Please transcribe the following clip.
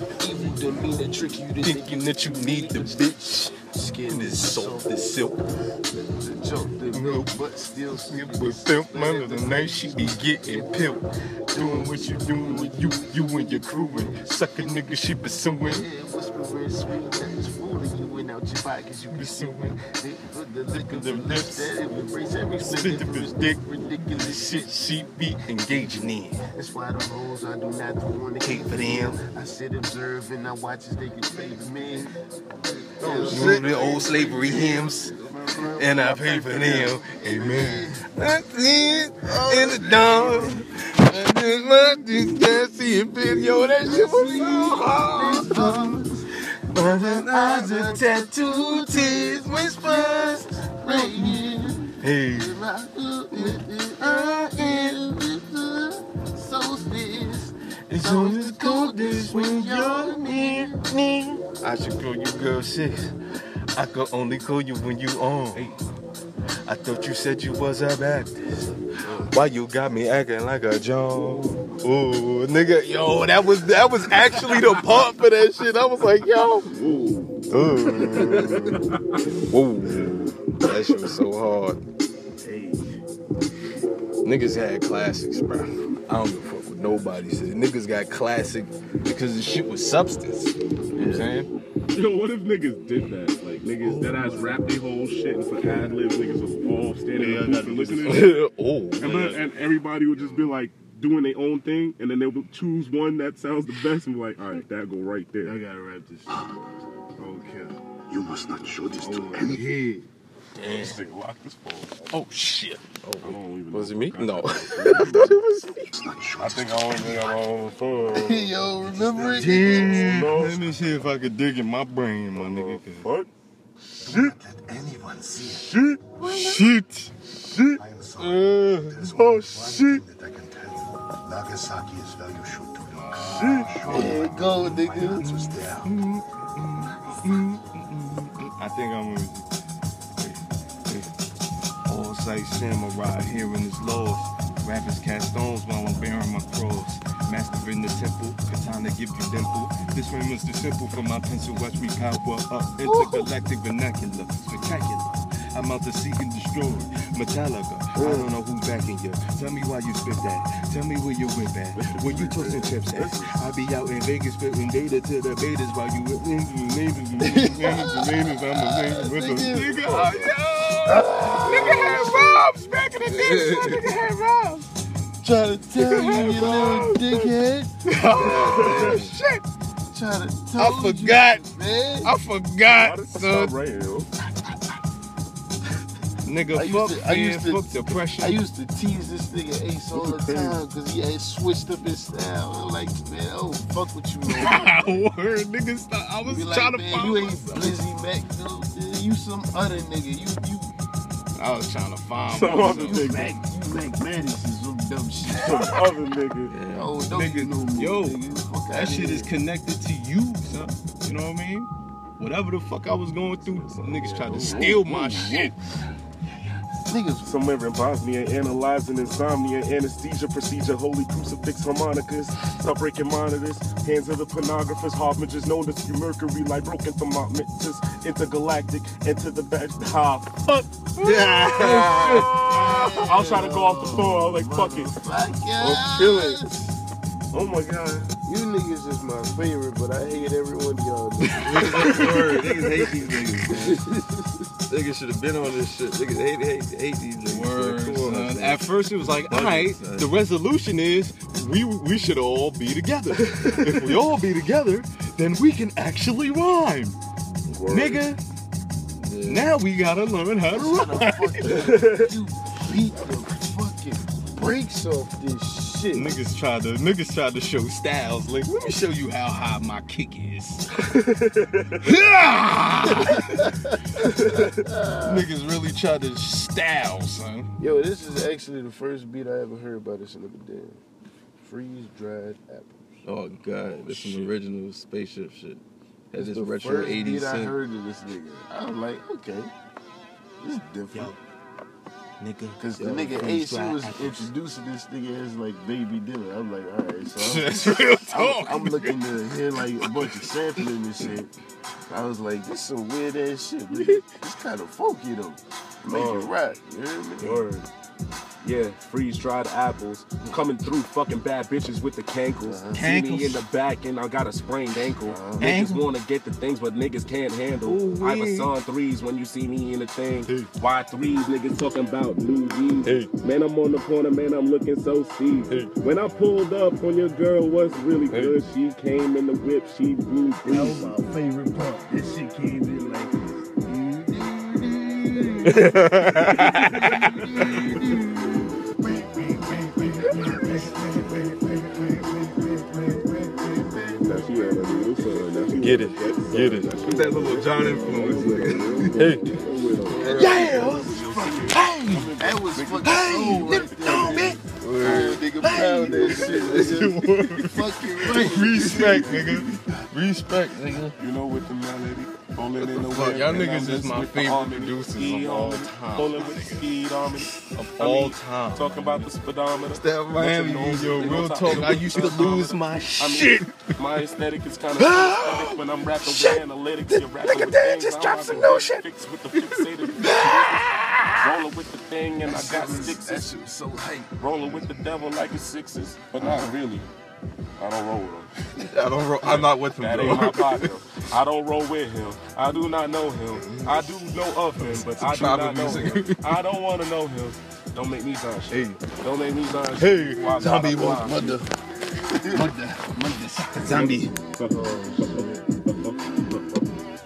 Evil demeanor trick you to thinking that you need the bitch. Skin is soft as silk. Joke the milk, but still But pimp man of the night, she be getting pimped. Doing what you doing with you, you and your crew. And suck a nigga, she pursuing. Yeah, whispering sweet things, fooling you and out your pockets, you pursuing. They put the lick of the lips that embrace every Spit of his dick. ridiculous shit. She be engaging in. That's why the hoes I do not want to Hate for them. I sit observe and I watch as they can favor me. You know the old slavery hymns. And I pay for them. Amen. In the dawn. And then my this see a video. That shit was so hard. But her eyes are tattooed, tears, whispers. Hey. It's on the coldest when you're near me. I should call you girl six. I could only call you when you on. I thought you said you was a Baptist. Why you got me acting like a John? Ooh, nigga, yo, that was that was actually the part for that shit. I was like, yo, Ooh. Whoa, that shit was so hard. Niggas had classics, bro. I don't give a nobody said. Niggas got classic because the shit was substance. You know what I'm saying? Yo, what if niggas did that? Like niggas that ass rap their whole shit and put ad libs, niggas was all standing in the booth and listening. oh, And, then- and everybody would just be like doing their own thing, and then they would choose one that sounds the best and be like, all right, that go right there. I gotta wrap this shit. Okay. You must not show this to Oh, any. This nigga lock this phone. oh shit. Oh. I don't even Was it me? No. I thought it was me. I think I only got my own phone. Yo, remember it? Damn. Let me see if I could dig in my brain, my nigga. 'cause- What? Shit. Let anyone see it. Shit. Shit. I am sorry. Uh, There's oh only one shit. thing that I can tell you. Nagasaki is where you should to look. Ah, there you go, My nigga. answer's there. I think I'm gonna. Sight samurai hearing his laws. Rappers cast stones while I'm bearing my cross. Master in the temple, katana give you dimple. This is the simple from my pencil. Watch me power up. Intergalactic vernacular, spectacular. I'm out to seek and destroy. Metallica, I don't know who's backing you. Tell me why you spit that. Tell me where you whip at. Where you toasting chips at. I be out in Vegas spitting data to the betas while you whip into the natives and natives and natives. I'm a nigga with a nigga. Oh, yo! Nigga had rhymes back in the day. Nigga had rhymes. Trying to tell you, you little dickhead. Oh, shit. To I forgot. man. I forgot, son. Nigga, I fuck to- I used to- fuck depression. I used to tease this nigga Ace all the time because he had switched up his style. I'm like, man, oh, fuck what you. Word, nigga, stop. I was trying like, to man, find you ain't myself. Blizzy Mac, dude. You some other nigga. You, you, I was trying to find Some myself. other nigga. Mac, you Mac Madison, some dumb shit. Some other nigga. Oh, don't Nigga, you more, yo, nigga. That shit is connected to you, son. You know what I mean? Whatever the fuck I was going through, niggas tried to steal my shit. Niggas Somewhere in Bosnia, analyzing insomnia, anesthesia procedure, holy crucifix harmonicas, stop breaking monitors, hands of the pornographers, harbingers known to spew mercury like broken thermometers, intergalactic, into the back. Ha, fuck. Yeah. I'll try to go off the floor. I was like, fuck it. Fuck I'm feeling. Oh my god. You niggas is my favorite, but I hate every one of y'all. Word, niggas hate these niggas, man. Niggas should have been on this shit. Niggas hate, hate, hate these niggas. Word. On, son. At first, it was like, all right, son. the resolution is we we should all be together. if we all be together, then we can actually rhyme, nigga. Now we gotta learn how to rhyme. you beat the fucking brakes off this shit. Niggas tried to niggas tried to show styles. Like, let me show you how high my kick is. niggas really tried to style, son. Yo, this is actually the first beat I ever heard by this nigga Dan. Freeze dried apples. Oh god, this is some original spaceship shit. Had It's this the retro first 80s beat I heard of this nigga. I was like, okay, this is different. Nigga. Cause the nigga AC was introducing this nigga as like baby dinner. I'm like, all right, so I'm, That's real I'm, talk. I'm looking to hear like a bunch of sampling and shit. I was like, this some weird ass shit, but it's kind of funky though. Make it rap, you hear me? Word. Yeah, freeze dried apples. I'm Coming through fucking bad bitches with the cankles. Uh-huh. See me in the back and I got a sprained ankle. Uh-huh. Niggas Ankle. wanna get the things, but niggas can't handle. Ooh-wee. I was on threes when you see me in the thing. Hey. Why threes? Niggas talking about new G's. Hey. Man, I'm on the corner, man, I'm looking so seized. Hey. When I pulled up on your girl, was really Hey. good? She came in the whip, she blew That was my favorite part. This shit came in like Now Get it. Get it. Now she Who's that little John influence, nigga? Hey. with a- that was fucking soul right there. man. Oh, nigga pound that shit. Nigga. Fucking right. Respect, nigga. Respect, nigga. You know, with the melody, rolling in the Fuck, wind, y'all and niggas is my favorite harmony. producers of all time, Rolling my with the speed harmony. Of all time. Talking about the speedometer. That Miami, What's yo, real talk. I used to lose my shit. my aesthetic is kind of ah! aesthetic when I'm rapping with analytics. You're rapping with things. just I'm dropped some rapping new with shit. With the fixated. Rolling with the thing, and I got That sixes. so hype. Rolling with the devil like it's sixes, but not really. I don't roll with him. I don't. Ro- I'm not with him, That ain't my partner. I don't roll with him. I do not know him. I do know of him, but I do not know music. him. I don't want to know him. Don't make me sign shit. Hey. Don't make me sign Hey, shit. Why- zombie why- why- mother. Mother. Mother. Zombie.